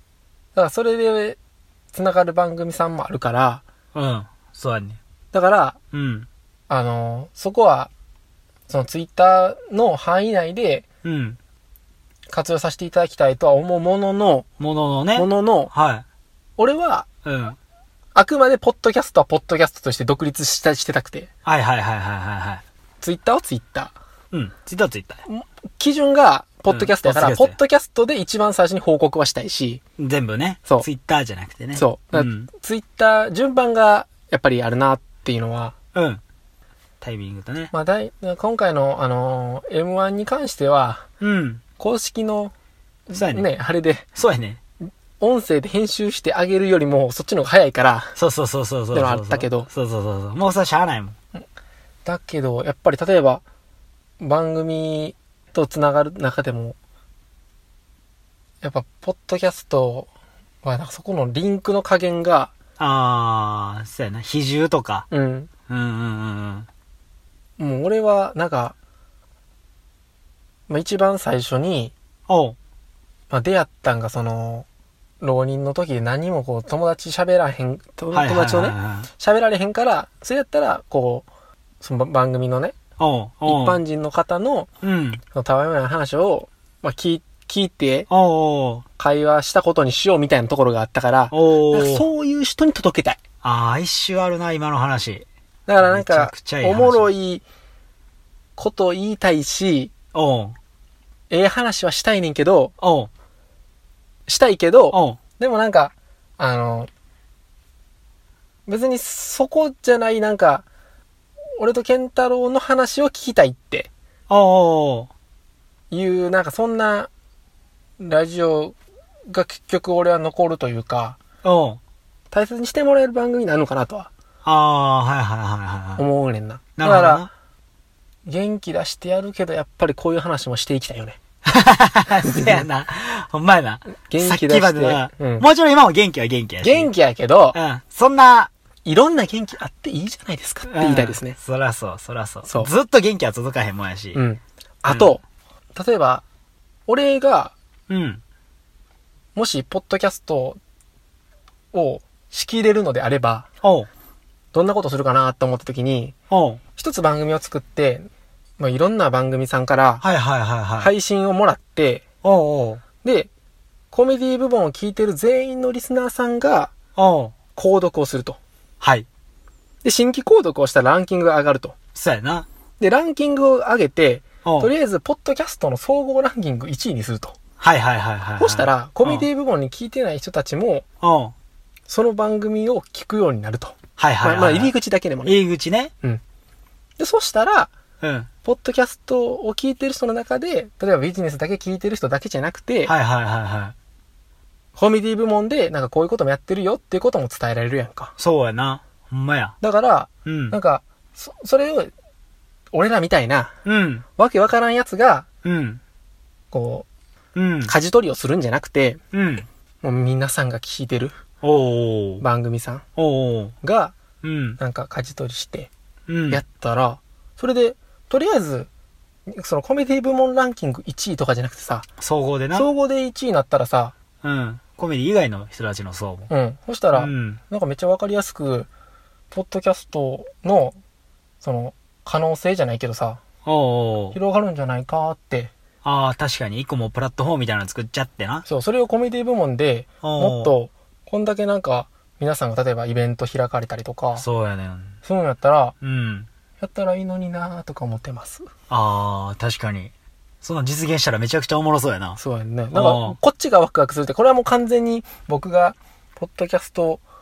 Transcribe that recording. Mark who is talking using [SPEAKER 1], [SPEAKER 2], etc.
[SPEAKER 1] だからそれで、繋がる番組さんもあるから、
[SPEAKER 2] うん。そうやねん。
[SPEAKER 1] だから、
[SPEAKER 2] うん。
[SPEAKER 1] あの、そこは、そのツイッターの範囲内で
[SPEAKER 2] うん。
[SPEAKER 1] 活用させていただきたいとは思うものの、
[SPEAKER 2] もののね。
[SPEAKER 1] ものの、
[SPEAKER 2] は
[SPEAKER 1] 俺は、
[SPEAKER 2] い。うん。はい
[SPEAKER 1] あくまでポッドキャストはポッドキャストとして独立したしてたくて、
[SPEAKER 2] はいはいはいはいはい。
[SPEAKER 1] ツイッターはツイッタ
[SPEAKER 2] うん。ツイッターツイッター。
[SPEAKER 1] ー。基準が、ポッドキャストやから、
[SPEAKER 2] うん
[SPEAKER 1] ポッドキャストで一番最初に報告はしたいし、
[SPEAKER 2] 全部ね。
[SPEAKER 1] そう
[SPEAKER 2] ツイッターじゃなくてね。
[SPEAKER 1] そう。だ
[SPEAKER 2] う
[SPEAKER 1] から
[SPEAKER 2] ん。
[SPEAKER 1] ツイッター、順番がやっぱりあるなっていうのは、
[SPEAKER 2] うん。タイミングとね。
[SPEAKER 1] まあ、だい今回の、あのー M1 に関しては、
[SPEAKER 2] うん。
[SPEAKER 1] 公式の、
[SPEAKER 2] そうやね。
[SPEAKER 1] ね、あれで、
[SPEAKER 2] そうやね。
[SPEAKER 1] 音声で編集してあげるよりも、そっちの方が早いから、
[SPEAKER 2] そうそうそうそうそうそう。
[SPEAKER 1] でもあったけど
[SPEAKER 2] そうそうそうそう。もうそれはしゃあないもん。
[SPEAKER 1] だけど、やっぱり例えば、番組とつながる中でも、やっぱ、ポッドキャストは、なんかそこのリンクの加減が、
[SPEAKER 2] あー、そうやな。比重とか。
[SPEAKER 1] うん、
[SPEAKER 2] うんうんうんうん。
[SPEAKER 1] もう俺は、なんか、まあ、一番最初に、
[SPEAKER 2] おう。
[SPEAKER 1] まあ、出会ったんが、その、浪人の時で何もこう、友達喋らへん、と友達を
[SPEAKER 2] はい
[SPEAKER 1] ね、
[SPEAKER 2] はいはいはい
[SPEAKER 1] 喋られへんから、それやったら、こう、その番組のね、
[SPEAKER 2] おう。
[SPEAKER 1] 一
[SPEAKER 2] おう。
[SPEAKER 1] 般人の方の、
[SPEAKER 2] うん。
[SPEAKER 1] そのたわいもない話を、まあ、聞い聞いて、
[SPEAKER 2] おう。
[SPEAKER 1] 会話したことにしようみたいなところがあったから、
[SPEAKER 2] お
[SPEAKER 1] なんか
[SPEAKER 2] う。
[SPEAKER 1] そういう人に届けたい。
[SPEAKER 2] あー、一周あるな、今の話。
[SPEAKER 1] だからなん
[SPEAKER 2] めちゃ
[SPEAKER 1] か
[SPEAKER 2] くちゃいい、話
[SPEAKER 1] おもろいこと言いたいし、
[SPEAKER 2] おう。
[SPEAKER 1] ええ話はしたいねんけど、
[SPEAKER 2] おう。
[SPEAKER 1] したいけど、
[SPEAKER 2] おう。
[SPEAKER 1] でもなんか、あの、別にそこじゃないなんか、俺と健太郎の話を聞きたいって
[SPEAKER 2] おう。
[SPEAKER 1] いう、なんかそんな、ラジオが結局俺は残るというか、
[SPEAKER 2] おう。
[SPEAKER 1] 大切にしてもらえる番組になるのかなとは
[SPEAKER 2] あー、はいはいはいはい。
[SPEAKER 1] 思うねんな。
[SPEAKER 2] なる
[SPEAKER 1] だ
[SPEAKER 2] ほ
[SPEAKER 1] か
[SPEAKER 2] ど
[SPEAKER 1] ら
[SPEAKER 2] な、。
[SPEAKER 1] 元気出してやるけど、やっぱりこういう話もしていきたいよね。
[SPEAKER 2] せやな。ほんまやな。
[SPEAKER 1] 元気
[SPEAKER 2] さっ
[SPEAKER 1] 出
[SPEAKER 2] きまで
[SPEAKER 1] し
[SPEAKER 2] な
[SPEAKER 1] て。うん、
[SPEAKER 2] もちろん今も元気は元気やし。
[SPEAKER 1] 元気やけど
[SPEAKER 2] う、ん。そんな、
[SPEAKER 1] いろんな元気あっていいじゃないですかって言いたいです
[SPEAKER 2] うん
[SPEAKER 1] ね。
[SPEAKER 2] そらそう、そらそう。
[SPEAKER 1] そう
[SPEAKER 2] ずっと元気は続かへんもんやし
[SPEAKER 1] う。ん。あと、例えば、俺が、
[SPEAKER 2] うん。
[SPEAKER 1] もし、ポッドキャストを仕切れるのであれば、
[SPEAKER 2] おう。
[SPEAKER 1] どんなことするかなと思った時に、
[SPEAKER 2] おう
[SPEAKER 1] 一つ番組を作って、まあ、いろんな番組さんから
[SPEAKER 2] はいはいはいはい。い。
[SPEAKER 1] 配信をもらって、
[SPEAKER 2] おうおう
[SPEAKER 1] で、コメディ部分を聞いてる全員のリスナーさんが、
[SPEAKER 2] おう
[SPEAKER 1] 購読をすると。
[SPEAKER 2] はい。
[SPEAKER 1] で、新規購読をしたらランキングが上がると。
[SPEAKER 2] そうやな。
[SPEAKER 1] で、ランキングを上げて、
[SPEAKER 2] おう
[SPEAKER 1] とりあえず、ポッドキャストの総合ランキング1位にすると。
[SPEAKER 2] はいはいはいはいはい。
[SPEAKER 1] そしたら、コメディ部門に聞いてない人たちも、
[SPEAKER 2] おう
[SPEAKER 1] その番組を聞くようになると。
[SPEAKER 2] はいはいはい。
[SPEAKER 1] まあ、まあ、入り口だけでもね。
[SPEAKER 2] 入り口ね。
[SPEAKER 1] うん。で、そしたら、
[SPEAKER 2] うん。はい
[SPEAKER 1] ポッドキャストを聞いてる人の中で、例えばビジネスだけ聞いてる人だけじゃなくて、
[SPEAKER 2] はいはいはい。
[SPEAKER 1] コメディ部門で、なんかこういうこともやってるよっていうことも伝えられるやんか。
[SPEAKER 2] そうやな。ほんまや。
[SPEAKER 1] だから、
[SPEAKER 2] うん
[SPEAKER 1] なん。か、そ、それを、俺らみたいな、
[SPEAKER 2] うん。
[SPEAKER 1] わけわからんやつが、
[SPEAKER 2] うん。
[SPEAKER 1] こ
[SPEAKER 2] うん
[SPEAKER 1] う、。舵取りをするんじゃなくて、
[SPEAKER 2] うん。
[SPEAKER 1] もう皆さんが聞いてる
[SPEAKER 2] おうおう
[SPEAKER 1] 番組さん
[SPEAKER 2] おうおう
[SPEAKER 1] が、
[SPEAKER 2] うん。
[SPEAKER 1] なんか舵取りして、
[SPEAKER 2] うん。
[SPEAKER 1] やったら、それで、とりあえず、そのコメディ部門ランキング1位とかじゃなくてさ、
[SPEAKER 2] 総合でな。
[SPEAKER 1] 総合で1位になったらさ、
[SPEAKER 2] うん。コメディ以外の人たちの層も。
[SPEAKER 1] うん。そした
[SPEAKER 2] う
[SPEAKER 1] ら、
[SPEAKER 2] ん。
[SPEAKER 1] なんかめっちゃわかりやすく、ポッドキャストの、その、可能性じゃないけどさ、
[SPEAKER 2] おうおう
[SPEAKER 1] 広がるんじゃないかって。
[SPEAKER 2] ああ、確かに。一個もうプラットフォームみたいなの作っちゃってな。
[SPEAKER 1] そう、それをコメディ部門でも
[SPEAKER 2] も
[SPEAKER 1] っ。と、こんだけなんか、皆さんが例えばイベント開かれたりとか、そ
[SPEAKER 2] そうやねん。
[SPEAKER 1] ういうんやったら、
[SPEAKER 2] うん。
[SPEAKER 1] やったらいいのになーとか思ってます。
[SPEAKER 2] ああ、確かに。そんなん実現したらめちゃくちゃおもろそうやな。
[SPEAKER 1] そうやんね。なん
[SPEAKER 2] ああ
[SPEAKER 1] か、こっちがワクワクするって、これはもう完全に僕が、ポッドキャスト